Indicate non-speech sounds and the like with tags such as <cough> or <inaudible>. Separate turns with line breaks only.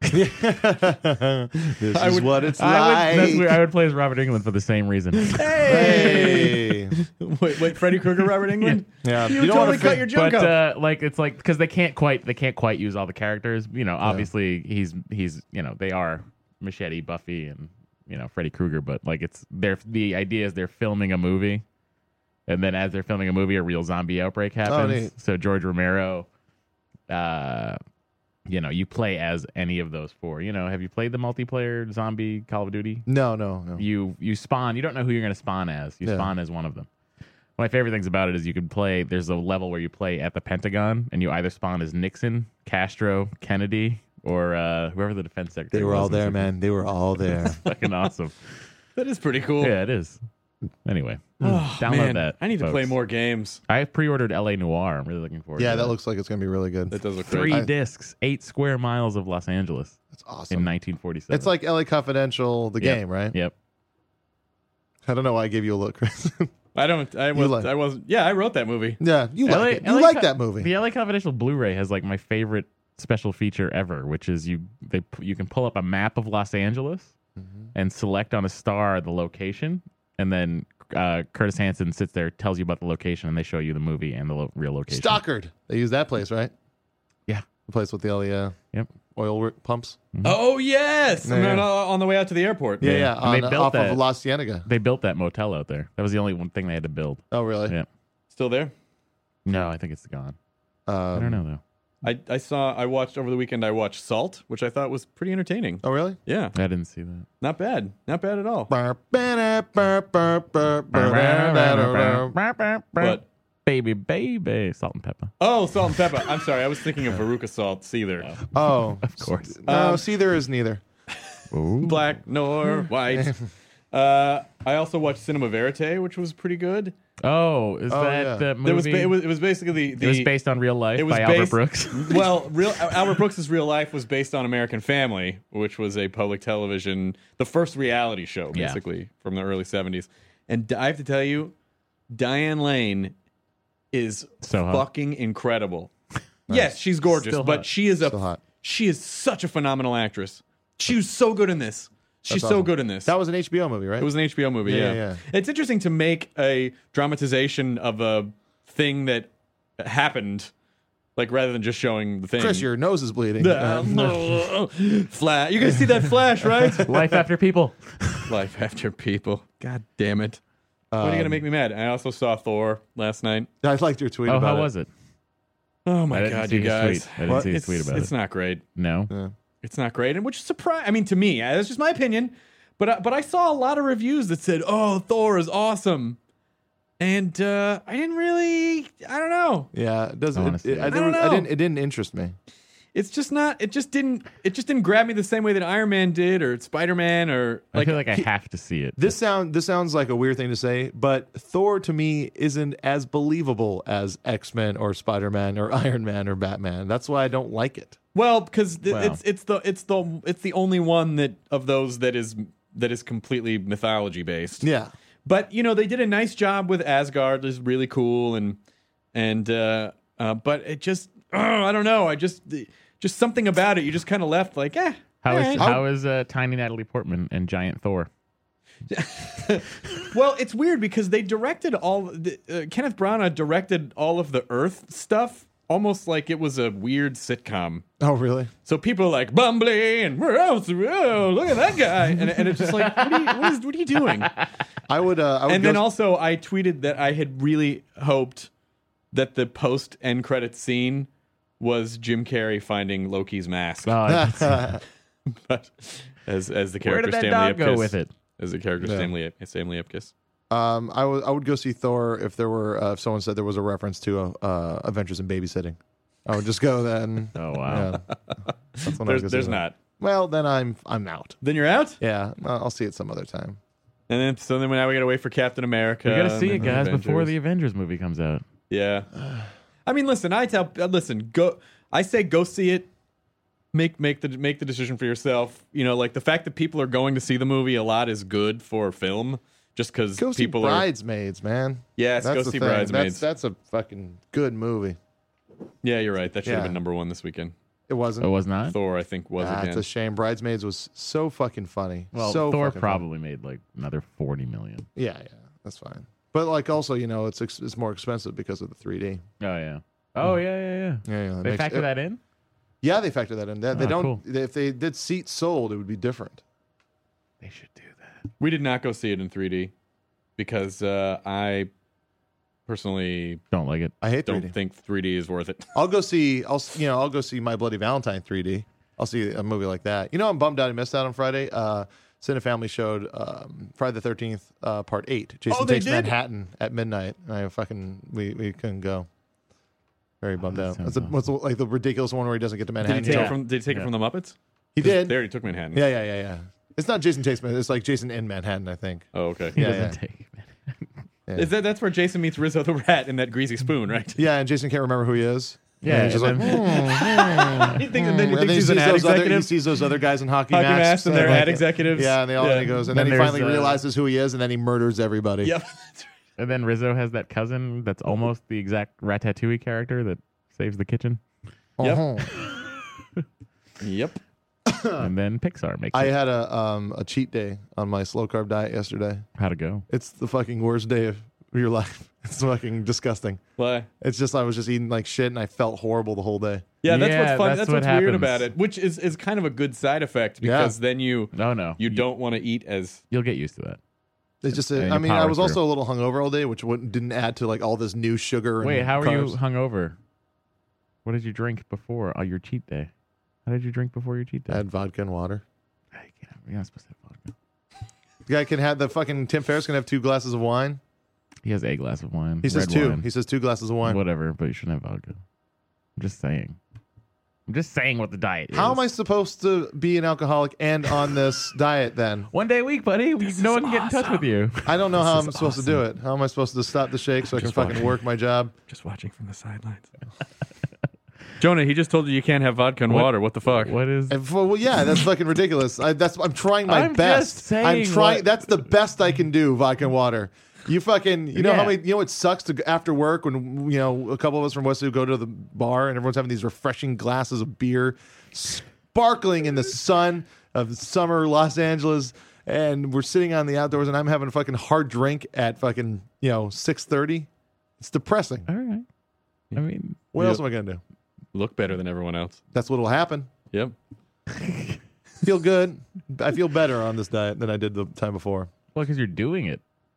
this
I
is
would-
what it's
I would,
like.
that's weird. I would play as Robert England for the same reason.
<laughs> Hey.
wait, wait, Freddy
<laughs>
Krueger, Robert England?
Yeah,
You,
you don't wanna
totally cut
fit-
your junk
but
up.
uh, like it's like because they can't quite they can't quite use all the characters. You know, obviously he's he's you know they are Machete, Buffy, and you know Freddy Krueger. But like it's they're the idea is they're filming a movie, and then as they're filming a movie, a real zombie outbreak happens.
neat.
so George Romero, uh, you know, you play as any of those four. You know, have you played the multiplayer zombie Call of Duty?
no, no, no.
you you spawn. You don't know who you're going to spawn as. You
Yeah.
spawn as one of them. One of my favorite things about it is you can play. There's a level where you play at the Pentagon, and you either spawn as Nixon, Castro, Kennedy, or uh, whoever the defense secretary.
They were all
was in
there,
Super-
man. They were all there.
<laughs> Fucking awesome.
that is pretty <laughs> cool.
Yeah, it is. Anyway,
<sighs> Oh,
Hmm. download
man.
that.
I need to
folks.
play more games.
I pre-ordered L.A. Noir. I'm really looking forward.
yeah,
to
that looks like it's gonna be really good.
That does look
three
great.
discs, eight square miles of Los Angeles
That's
in
awesome.
1947.
It's like LA Confidential, the
Yep.
game, right?
Yep.
I don't know why I gave you a look, Chris. <laughs>
I don't. I was.
like-
I wasn't. Yeah, I wrote that movie.
yeah, you
LA
like it. You
LA
like
Co-
that movie.
The LA Confidential Blu-ray has like my favorite special feature ever, which is you they pu- you can pull up a map of Los Angeles
Mm-hmm.
and select on a star the location, and then uh, Curtis Hanson sits there, tells you about the location, and they show you the movie and the lo- real location.
Stockard. They use that place, right?
Yeah.
The place with the LA uh,
Yep.
oil work pumps.
Mm-hmm.
Oh yes,
Yeah,
No,
yeah.
no, on the way out to the airport.
Yeah, uh, yeah.
And they
on-
built
off
that-
of La Cienega.
They built that motel out there. That was the only one thing they had to build.
Oh, really?
Yeah.
Still there.
No, I think it's gone.
Um,
I don't know though.
I, I saw. I watched over the weekend. I watched Salt, which I thought was pretty entertaining.
Oh, really?
Yeah,
I didn't see that.
not bad. Not bad at all. But
baby, baby, salt and pepper.
oh, Salt and Pepper. I'm sorry. I was thinking of Veruca Salt. Seether.
Oh,
Of course.
no, see, there is neither. <laughs>
black nor white. Uh, I also watched Cinema Verite, which was pretty good.
Oh, is
Oh,
that
yeah.
the movie?
There was ba- it was it was basically the, the
it was based on real life
it was
by Albert
based-
Brooks.
<laughs> well, real Albert Brooks's real life was based on American Family, which was a public television, the first reality show
Yeah.
basically from the early '70s. And I have to tell you, Diane Lane is
So hot.
<laughs>
fucking incredible. Yes, she's gorgeous,
Still
but
hot.
she is a
Still hot.
she is such a phenomenal actress. She was so good in this. She's so
awesome.
good in this.
That was an HBO movie, right?
It was an HBO movie.
Yeah,
Yeah,
yeah.
It's interesting to make a dramatization of a thing that happened, like rather than just showing the thing.
Chris, your nose is bleeding. <laughs>
Uh, <laughs> flash. You guys see that
<laughs>
flash, right?
life after people.
Life after people. God damn it. what are
Um,
you gonna make me mad? I also saw Thor last night.
I liked your tweet.
Oh,
about
how was it?
Oh
I
my
didn't
god,
see
you
his
guys.
tweet. I didn't see his
it's,
tweet about
it's
it.
not great.
No.
It's not great, and which is surprise. I mean, to me, uh, that's just my opinion. But I, but I saw a lot of reviews that said, "Oh, Thor is awesome," and uh, I didn't really. I don't know.
Yeah, it doesn't.
I wanna
It,
see
it-
it.
I,
I
didn't,
don't
I
know.
didn't. It didn't interest me.
It's just not. It just didn't. It just didn't grab me the same way that Iron Man did, or Spider Man, or
I
like.
feel like I have to see it.
This sound. This sounds like a weird thing to say, but Thor to me isn't as believable as X Men or Spider Man or Iron Man or Batman. That's why I don't like it.
well, because
Wow.
it's it's the it's the it's the only one that of those that is that is completely mythology based.
Yeah.
but you know they did a nice job with Asgard. It was really cool and and uh, uh, but it just oh, I don't know. I just just something about it. You just kind of left like eh.
How is
alright.
how is uh, tiny Natalie Portman and giant Thor?
<laughs> well, it's weird because they directed all the, uh, Kenneth Branagh directed all of the Earth stuff almost like it was a weird sitcom.
Oh, really?
So people are like Bumbly and where else? Whoa, look at that guy, and, and it's just like what are you, what, is, what are you doing?
I would. Uh, I would.
and
go
then
s-
also I tweeted that I had really hoped that the post end credit scene was Jim Carrey finding Loki's mask,
Oh,
<laughs> but as as the
where
character
did that
Stanley
dog
Ipkiss,
go with it?
as the character
Yeah.
Stanley Stanley Ipkiss.
Um, I would I would go see Thor if there were uh, if someone said there was a reference to uh, Adventures in Babysitting. I would just go
<laughs>
then.
Oh wow.
Yeah. That's when I was
There's
gonna
there's
say that.
not.
Well, then I'm I'm out.
Then you're out.
Yeah, I'll I'll see it some other time.
And then so then now we gotta wait for Captain America.
We gotta
and
see
then
it, guys, before
Avengers.
the Avengers movie comes out.
Yeah. I mean, listen. I tell. uh, Listen. Go. I say go see it. Make make the make the decision for yourself. You know, like the fact that people are going to see the movie a lot is good for film. Just because
Go see
people are.
Bridesmaids, man.
Yes,
that's
go
the
see
thing.
Bridesmaids.
That's, that's a fucking good movie.
Yeah, you're right. That should
Yeah.
have been number one this weekend.
It wasn't.
Oh, It was not.
Thor, I think, Oh, was
Ah, it's
again.
a shame. Bridesmaids was so fucking funny.
well,
so
Thor
fucking funny.
probably made like another forty million.
Yeah, yeah, that's fine. But like, also, you know, it's ex- it's more expensive because of the 3D.
Oh yeah. Oh yeah yeah yeah.
Yeah, yeah. it
They
makes-
factor
it-
that in.
Yeah, they factor that in. They, they
Ah,
don't.
cool.
they- if they did seats sold, it would be different.
They should do that.
We did not go see it in 3D because uh, I personally
Don't like it.
I hate
don't
3D.
think 3D is worth it. <laughs>
I'll go see. I'll s- you know I'll go see My Bloody Valentine 3D. I'll see a movie like that. You know I'm bummed out I missed out on Friday. Uh, Cine Family showed um, Friday the 13th uh, Part Eight. Jason
Oh, they
takes
did?
Manhattan at midnight. And I fucking we we couldn't go. Very bummed out.
sounds
That's a, what's the, like the ridiculous one where he doesn't get to
Did he
Manhattan.
take,
Yeah.
it, from, did he take it
Yeah.
from the Muppets?
He did.
They already took Manhattan.
Yeah, yeah, yeah, yeah. It's not Jason takes Manhattan. It's like Jason in Manhattan. I think.
Oh, okay.
Yeah,
Doesn't
yeah.
take it, man.
Yeah.
Is that that's where Jason meets Rizzo the Rat in that greasy
<laughs>
spoon, right?
Yeah, and Jason can't remember who he is.
Yeah,
and he's just
and
like,
then-
he thinks, and then he
And then
thinks
he
he's an
sees
ad
those other- E he
executive.
sees those other guys in hockey,
Hockey
masks,
masks and they're
uh, like-
ad executives.
Yeah, and they all.
Yeah.
And he goes, and then,
Then
he
there's,
finally
uh,
realizes who he is, and then he murders everybody.
<laughs> Yep.
And then Rizzo has that cousin that's almost the exact Ratatouille character that saves the kitchen.
Yep.
Uh-huh.
yep.
and then Pixar makes
<laughs> I
it.
had a um a cheat day on my slow carb diet yesterday.
How to go?
It's the fucking worst day of your <laughs> life. It's fucking disgusting.
Why?
It's just I was just eating like shit, and I felt horrible the whole day.
Yeah, that's
Yeah,
what's fun. That's,
that's
what's
what
weird
happens.
about it, which is is kind of a good side effect
Yeah.
because then you
No, Oh, no.
you don't want to eat as
You'll get used to that.
It's just uh,
And you
I mean I
power
was also
through.
a little hungover all day, which wouldn't, didn't add to like all this new sugar. And
Wait, how are you
carbs.
hungover? What did you drink before uh, your cheat day? How did you drink before your cheat day?
I had vodka and water.
I can't- You're not supposed to have vodka.
The guy can have the fucking Tim Ferriss can have two glasses of wine.
He has a glass of wine.
He says
red
two.
wine,
He says two glasses of wine.
Whatever, but you shouldn't have vodka. I'm just saying. I'm just saying what the diet is.
How am I supposed to be an alcoholic and on this diet then?
One day a week, buddy. no one can get in touch with you.
I don't know how I'm supposed to do it. How am I supposed to stop the shake so I can fucking work my job?
<laughs> just watching from the sidelines. <laughs> Jonah, he just told you you can't have vodka and water. What the fuck?
What is?
And for, well, yeah, that's fucking ridiculous. I, that's I'm trying my
I'm just
best. I'm
saying
trying.
what-
That's the best I can do. Vodka and water. You fucking. You know how
Yeah.
many. You know it sucks to go- after work when you know a couple of us from West Westview go to the bar and everyone's having these refreshing glasses of beer, sparkling in the sun of summer Los Angeles, and we're sitting on the outdoors and I'm having a fucking hard drink at fucking you know six thirty. It's depressing.
All right. I mean,
What
Yeah.
else am I gonna do?
Look better than everyone else.
That's what'll happen.
Yep.
Feel good. I feel better on this diet than I did the time before.
well, because you're doing it.